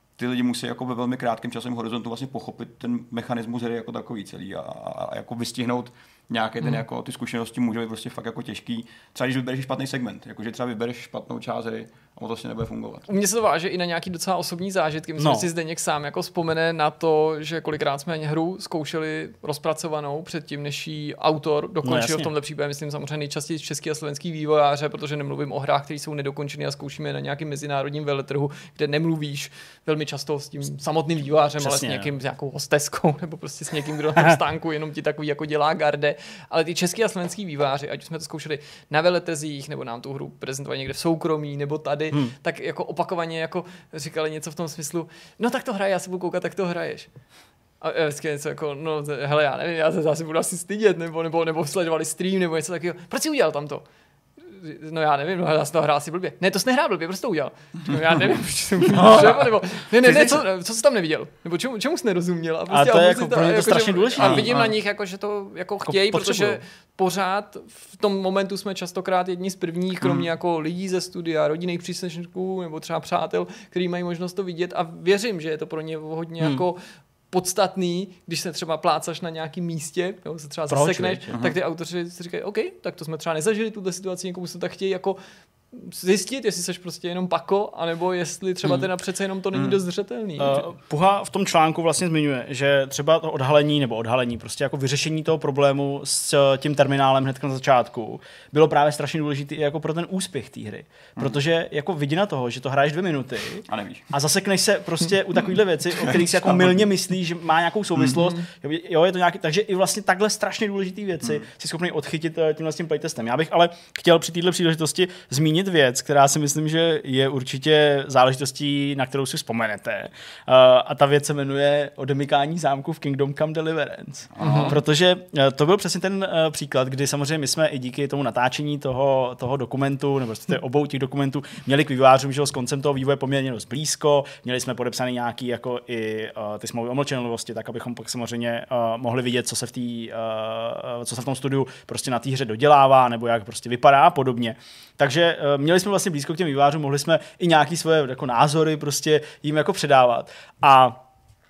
ty lidi musí jako ve velmi krátkém časovém horizontu vlastně pochopit ten mechanismus hry jako takový celý a, a, a jako vystihnout nějaké ten, hmm. jako, ty zkušenosti můžou být prostě fakt jako těžký. Třeba když vybereš špatný segment, jakože třeba vybereš špatnou část hry a to vlastně nebude fungovat. U mě se to váže i na nějaký docela osobní zážitky. Myslím, no. že si Zdeněk sám jako vzpomene na to, že kolikrát jsme hru zkoušeli rozpracovanou předtím, než ji autor dokončil. No, v tomhle případě myslím samozřejmě nejčastěji český a slovenský vývojáře, protože nemluvím o hrách, které jsou nedokončené a zkoušíme na nějakém mezinárodním veletrhu, kde nemluvíš velmi často s tím samotným vývojářem, Přesně. ale s někým, s nějakou hosteskou nebo prostě s někým, kdo na stánku jenom ti takový jako dělá garde. Ale ty český a slovenský vývojáři, ať jsme to zkoušeli na veletezích, nebo nám tu hru prezentovali někde v soukromí, nebo tady, hmm. tak jako opakovaně jako říkali něco v tom smyslu, no tak to hraje, já se budu koukat, tak to hraješ. A vždycky něco jako, no hele, já nevím, já se zase budu asi stydět, nebo, nebo, nebo sledovali stream, nebo něco takového. Proč jsi udělal tam to? No já nevím, no, já jsem to hrál asi blbě. Ne, to jsi nehrál blbě, prostě to udělal. No, já nevím, proč jsem no. nebo, ne, ne, ne, co, co jsi tam neviděl? Nebo čemu, čemu jsi nerozuměl? A, prostě, a to je jako, pro mě to jako, strašně důležité. A vidím a. na nich, jako, že to jako chtějí, protože pořád v tom momentu jsme častokrát jedni z prvních, kromě hmm. jako lidí ze studia, rodinných příslušníků nebo třeba přátel, kteří mají možnost to vidět a věřím, že je to pro ně hodně hmm. jako podstatný, když se třeba plácaš na nějakém místě, jo, se třeba Proč, zasekneš, tak ty autoři si říkají, OK, tak to jsme třeba nezažili tuto situaci, někomu se tak chtějí jako zjistit, jestli jsi prostě jenom pako, anebo jestli třeba hmm. teda přece jenom to není hmm. dost zřetelný. Uh, Puha v tom článku vlastně zmiňuje, že třeba to odhalení nebo odhalení, prostě jako vyřešení toho problému s eh, tím terminálem hned na začátku bylo právě strašně důležité i jako pro ten úspěch té hry. Hmm. Protože jako vidina toho, že to hraješ dvě minuty a, nevíš. a zasekneš se prostě u takovýchhle věci, o kterých si jako milně myslíš, že má nějakou souvislost, hmm. jo, je to nějaký, takže i vlastně takhle strašně důležité věci hmm. si schopný odchytit eh, tímhle tím playtestem. Já bych ale chtěl při této příležitosti zmínit zmínit věc, která si myslím, že je určitě záležitostí, na kterou si vzpomenete. Uh, a ta věc se jmenuje odemykání zámku v Kingdom Come Deliverance. Uh-huh. Protože uh, to byl přesně ten uh, příklad, kdy samozřejmě my jsme i díky tomu natáčení toho, toho dokumentu, nebo prostě obou těch dokumentů, měli k vývojářům, že s koncem toho vývoje poměrně dost blízko, měli jsme podepsaný nějaký jako i uh, ty smlouvy o mlčenlivosti, tak abychom pak samozřejmě uh, mohli vidět, co se v tý, uh, co se v tom studiu prostě na té hře dodělává, nebo jak prostě vypadá a podobně. Takže uh, měli jsme vlastně blízko k těm vývářům, mohli jsme i nějaký svoje jako názory prostě jim jako předávat. A